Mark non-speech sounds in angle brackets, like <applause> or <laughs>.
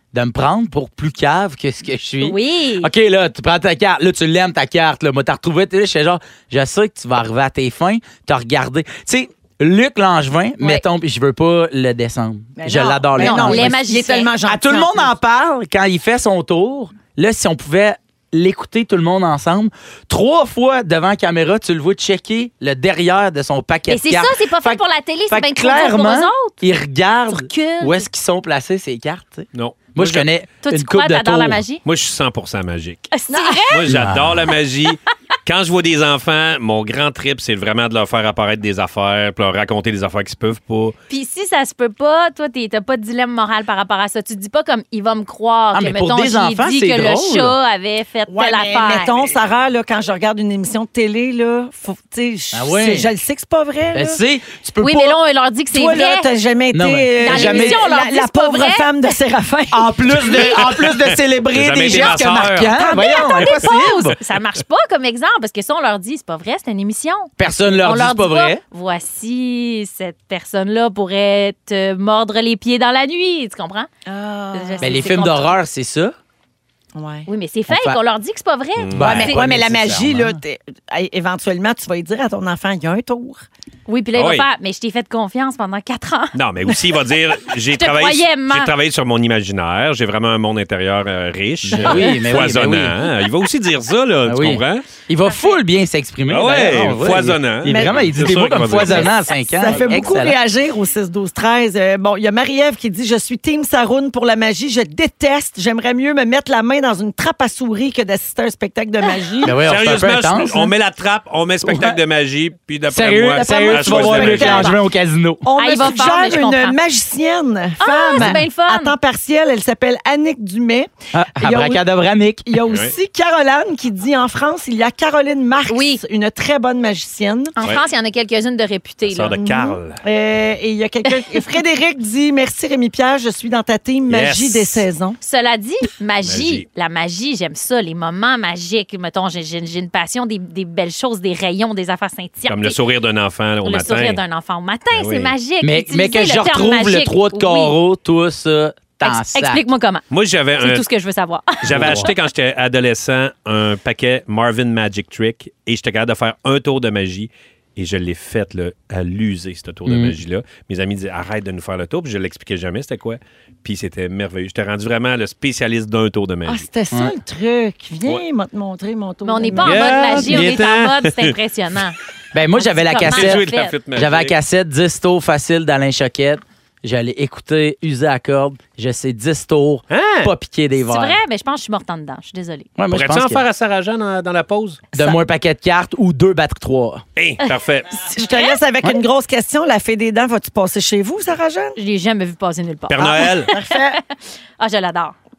de me prendre pour plus cave que ce que je suis. Oui. OK, là, tu prends ta carte. Là, tu l'aimes, ta carte. Là, moi, t'as retrouvé. T'es là, je fais genre, je sais que tu vas arriver à tes fins. T'as regardé. Tu sais, Luc Langevin, mettons, puis je veux pas le descendre. <laughs> Mais je non, l'adore, Ah! mais Luc Ben non, Langevin. les il est magiciens. tellement gentil, À Ah, tout le en monde plus. en parle quand il fait son tour. Là, si on pouvait l'écouter tout le monde ensemble, trois fois devant la caméra, tu le vois checker le derrière de son paquet Mais de c'est ça, cartes. c'est pas fait, Fait pour la télé, c'est fait bien que trop dur pour clairement, eux autres. Ils regardent Tu recules. où est-ce qu'ils sont placés ces cartes. tu sais. Non. Moi, je connais Toi, une tu crois, coupe de t'adores tours. la magie? Moi, je suis 100 magique. Ah, C'est <laughs> vrai? Moi, j'adore la magie. Quand je vois des enfants, mon grand trip, c'est vraiment de leur faire apparaître des affaires, puis leur raconter des affaires qu'ils peuvent pas. Puis si ça se peut pas, toi, t'es- t'as pas de dilemme moral par rapport à ça. Tu te dis pas comme il va me croire Ah, que, mais pour mettons, des j'ai enfants, dit c'est que le drôle. chat avait fait Ouais, telle mais affaire. mettons, Sarah, là, quand je regarde une émission de télé, là, faut, tu sais, je- Ah ouais. c'est- je le sais que c'est pas vrai. Ben, là. tu sais, tu peux oui, pas. mais là, on leur dit que c'est Toi, là, vrai. t'as jamais été Non, mais- Ah. euh, Dans jamais- l'émission, on leur la, dit la c'est pas pauvre vrai. femme de Séraphin. En <laughs> plus de, en plus de J'ai célébrer jamais des été ma gestes sœur. marquants, Attendez, voyons, attendez, pause. impossible. Ça marche pas comme exemple, parce que ça, on leur dit, c'est pas vrai, c'est une émission. Personne leur on dit c'est pas vrai. voici, cette personne-là pourrait te mordre les pieds dans la nuit, tu comprends? Ah. Je sais, Mais Ben, les c'est films contre- d'horreur, c'est ça. Ouais. Oui, mais c'est fake. On On, fait- Mm. leur dit que c'est pas vrai. Ben, Ouais, mais, C'est- ouais, mais la magie, Ben, nécessairement. là, t'es- é- éventuellement, tu vas lui dire à ton enfant, il y a un tour. Oui, puis là, il Ah Oui. va faire, mais je t'ai fait confiance pendant quatre ans. Non, mais aussi, il <laughs> va dire j'ai te travaillé, croyais, man. j'ai travaillé sur mon imaginaire, j'ai vraiment un monde intérieur euh, riche, Ben oui, euh, mais oui, foisonnant. Hein? ben Il va aussi dire ça, là, Ben tu oui. comprends? Il va full bien s'exprimer. Ah ouais, d'ailleurs. On foisonnant. voit, Il, il, Mais- vraiment, il dit C'est des sûr mots qu'il comme va dire ça. foisonnant à 5 ans. Ça fait beaucoup Excellent. réagir au 6, 12, 13. Euh, bon, il y a Marie-Ève qui dit Je suis Team Saroune pour la magie. Je déteste. J'aimerais mieux me mettre la main dans une trappe à souris que d'assister à un spectacle de magie. Ben ouais, on fait un peu Sérieusement, je- intense, hein. on là. met la trappe, on met spectacle Ouais. de magie, puis d'après Sérieux, moi, sérieux, à tu vas choix voir de le magie. changement au casino. On Ah, me il va fort, mais je suggère comprends. une magicienne Ah, femme c'est bien le fun. à temps partiel. Elle s'appelle Annick Dumais. Ah, Il y a- Abracadabramique. Il y a aussi Caroline qui dit en France, il y a Caroline Marx, Oui. une très bonne magicienne. En Ouais. France, il y en a quelques-unes de réputées. Sœur là. de Carl. Euh, et il y <laughs> a quelqu'un. et Frédéric dit Merci Rémi Pierre, je suis dans ta team Yes. Magie des saisons. Cela <laughs> dit, magie, Magie. la magie, j'aime ça, les moments magiques. Mettons, j'ai- j'ai j'ai une passion des, des belles choses, des rayons, des affaires scintillantes. Comme le sourire d'un enfant là, au Le matin. sourire d'un enfant au matin, Ben c'est oui. magique. Mais, Utilisez mais que le je terme retrouve le magique. 3 de Oui. carreau, tout ça, euh, t'en Ex- Explique-moi comment. Moi, j'avais C'est un- tout ce que je veux savoir. <laughs> j'avais acheté quand j'étais adolescent un paquet Marvin Magic Trick et j'étais capable de faire un tour de magie. Et je l'ai fait là, à l'user, ce tour de Mm. magie-là. Mes amis disaient arrête de nous faire le tour, puis je l'expliquais jamais c'était quoi. Puis c'était merveilleux. J'étais rendu vraiment le spécialiste d'un tour de Ah, magie. c'était ça le truc. Viens moi te montrer mon tour. Mais on de n'est pas en mode magie. Regarde, magie, on il est est en temps. mode, c'est <laughs> impressionnant. Ben, moi, j'avais la Comment J'ai joué cassette. de la flûte magique. J'avais la cassette 10 tours facile d'Alain Choquette. J'allais écouter, user à corde. Je sais 10 tours, Hein? pas piquer des C'est verres. vrai, mais je pense que je suis morte en dedans. Je suis désolée. Ouais, moi, je Pourrais-tu pense en que faire à Sarah Jeanne dans, dans la pause? Donne-moi un paquet de cartes ou deux batteries 3. Hey, Eh, parfait. Je te laisse avec une grosse question. La fée des dents, vas-tu passer chez vous, Sarah Jeanne? Je l'ai jamais vu passer nulle part. Père Noël, Parfait. Ah, je l'adore. <laughs>